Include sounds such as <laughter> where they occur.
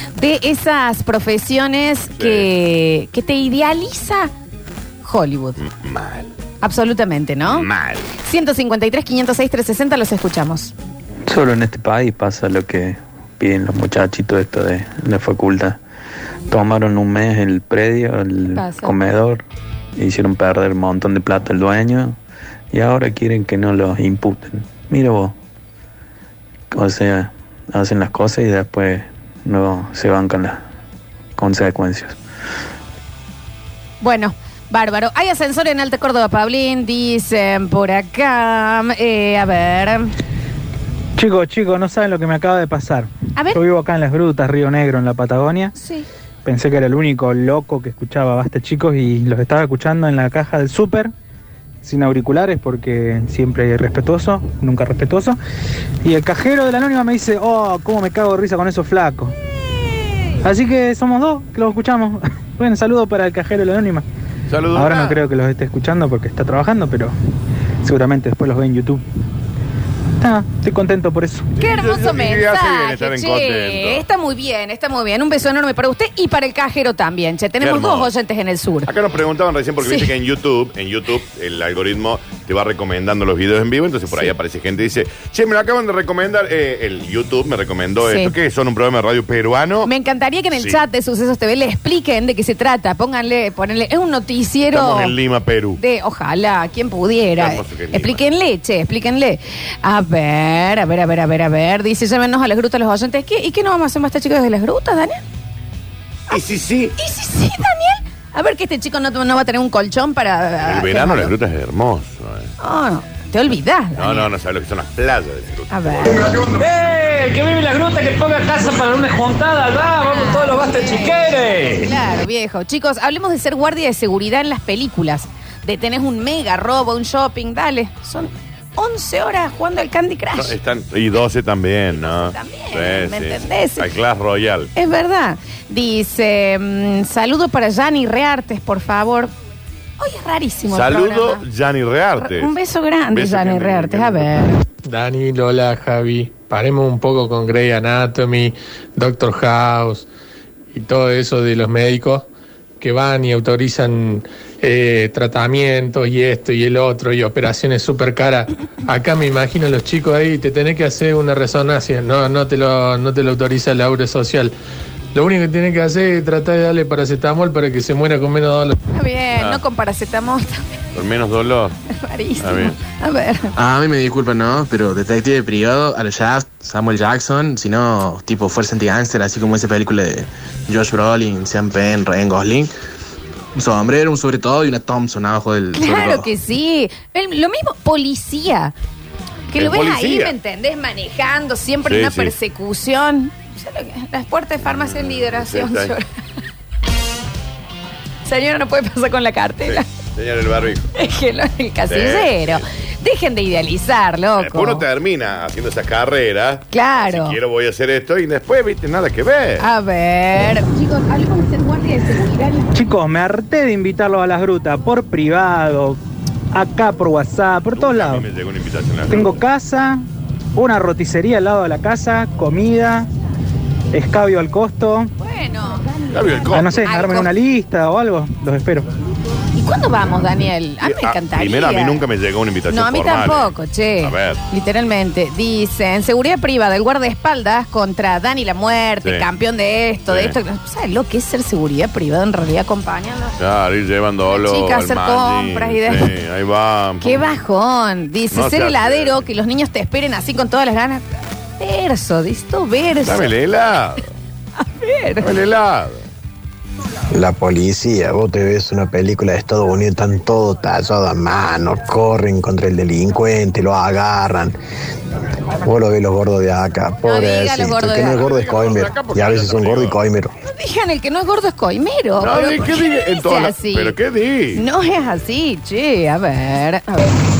de esas profesiones que, que te idealiza Hollywood. Mal, Absolutamente, ¿no? mal. 153, 506, 360, los escuchamos. Solo en este país pasa lo que piden los muchachitos esto de la facultad. Tomaron un mes el predio, el Pasa. comedor, e hicieron perder un montón de plata al dueño y ahora quieren que no los imputen. Mira vos. O sea, hacen las cosas y después no se bancan las consecuencias. Bueno, bárbaro. Hay ascensor en Alta Córdoba, Paulín, dicen por acá. Eh, a ver. Chicos, chicos, no saben lo que me acaba de pasar. A ver. Yo vivo acá en las grutas, Río Negro, en la Patagonia. Sí. Pensé que era el único loco que escuchaba Basta Chicos y los estaba escuchando en la caja del súper, sin auriculares porque siempre respetuoso, nunca respetuoso. Y el cajero de la anónima me dice, oh, cómo me cago de risa con esos flacos. Así que somos dos que los escuchamos. <laughs> Bueno, saludo para el cajero de la anónima. Saludos. Ahora Ah, no creo que los esté escuchando porque está trabajando, pero seguramente después los ve en YouTube. Ah, estoy contento por eso. Qué hermoso Y hace bien mensaje, estar en che. contento. Está muy bien, está muy bien. Un beso enorme para usted y para el cajero también, che. Tenemos hermoso. dos oyentes en el sur. Acá nos preguntaban recién porque Sí. viste que en YouTube, en YouTube el algoritmo te va recomendando los videos en vivo, entonces por ahí aparece gente y dice, che, me lo acaban de recomendar, eh, el YouTube me recomendó Sí. esto, que son un programa de radio peruano. Me encantaría que en el Sí. chat de Sucesos TV le expliquen de qué se trata. Pónganle, ponenle, es un noticiero. Estamos en Lima, Perú. De, ojalá, quien pudiera. Qué hermoso que es Lima. Explíquenle, che, explíquenle. A ver, a ver, a ver, a ver, a ver. Dice, llévenos a las grutas los oyentes. ¿Qué? ¿Y qué no vamos a hacer más esta chicos desde las grutas, Daniel? Y sí, sí. ¿Y sí, sí, Daniel? A ver que este chico no, no va a tener un colchón para. El verano en las grutas es hermoso. eh. Oh, no, te olvidás. No, Daniel. no, no sabes lo que son las playas de las grutas. A ver. ¡Eh! ¡Que vive la gruta! ¡Que ponga casa para una juntada! ¡Va! ¡Vamos todos los basta Eh, chiqueres! Claro, viejo. Chicos, hablemos de ser guardia de seguridad en las películas. De tenés un mega robo, un shopping, dale. Son 11 horas jugando al Candy Crush. No, están, y 12 también, ¿no? También, ¿me entendés? Al Clash Royale. Es verdad. Dice, mm, saludo para Yanni Reartes, por favor. Hoy es rarísimo. el Saludo, programa. Gianni Rearte. Un beso grande, Beso Yanni grande. Reartes. A ver. Dani, Lola, Javi, paremos un poco con Grey Anatomy, Doctor House y todo eso de los médicos que van y autorizan eh, tratamientos y esto y el otro y operaciones súper caras. Acá me imagino los chicos ahí, te tenés que hacer una resonancia, no, no, te, lo, no te lo autoriza la obra social. Lo único que tenés que hacer es tratar de darle paracetamol para que se muera con menos dolor. Está bien, Ah. no con paracetamol. <laughs> Con menos dolor. Es rarísimo. Está bien. A ver. Ah, A mí me disculpan, ¿no? Pero Detective Privado, a la Shaft, Samuel Jackson, sino tipo Fuerza Anti-Gangster, así como esa película de Josh Brolin, Sean Penn, Ryan Gosling. Un sombrero, un sobre todo y una Thompson abajo del sobre Claro todo. que sí. El- lo mismo, policía. Que El lo ves ahí, policía. ¿me entendés? Manejando siempre Sí, una sí. persecución. Ya lo que- Las puertas de farmacia en liberación. sí, está llora. <laughs> Señora, no puede pasar con la cartela. <laughs> Señor el barbijo. Déjenlo en el casillero. Dejen de idealizar, loco. Eh, Después uno termina haciendo esa carrera. Claro. Si quiero voy a hacer esto y después, viste, nada que ver. A ver. Chicos, hablemos de ser guardia de seguridad. Chicos, me harté de invitarlos a las grutas por privado, acá por WhatsApp, por todos Nunca a mí lados. Me llegó una invitación a la Tengo gruta. casa, una roticería al lado de la casa, comida, escabio al costo. Bueno. Ya vio el Ah, costo. no sé, Al darme costo. una lista o algo, los espero. ¿Y cuándo vamos, Daniel? A mí me Ah, encantaría. Primero, a mí nunca me llegó una invitación No, a mí formal, tampoco, eh. che. A ver. Literalmente. Dicen, seguridad privada, el guardaespaldas contra Dani la muerte, Sí. campeón de esto, de Sí. esto. ¿Sabes lo que es ser seguridad privada en realidad acompañando? Claro, ir llevándolo. Chicas, al hacer Maggi. compras y de- Sí, ahí va. Qué bajón. Dice, No ser se hace. heladero, que los niños te esperen así con todas las ganas. Verso, dice todo verso. Dame el helado. Dame el <laughs> helado. La policía, vos te ves una película de Estados Unidos, están todos tallados a mano, corren contra el delincuente, lo agarran. Vos lo ves los gordos de acá, diga pobrecito, los gordos que de no es acá. gordo es coimero. Y a veces son gordos y coimero. No digan el que no es gordo es coimero. No, Pero ¿y ¿por qué di? En dice todas las- así? ¿Pero qué di? No es así, che. A ver. A ver.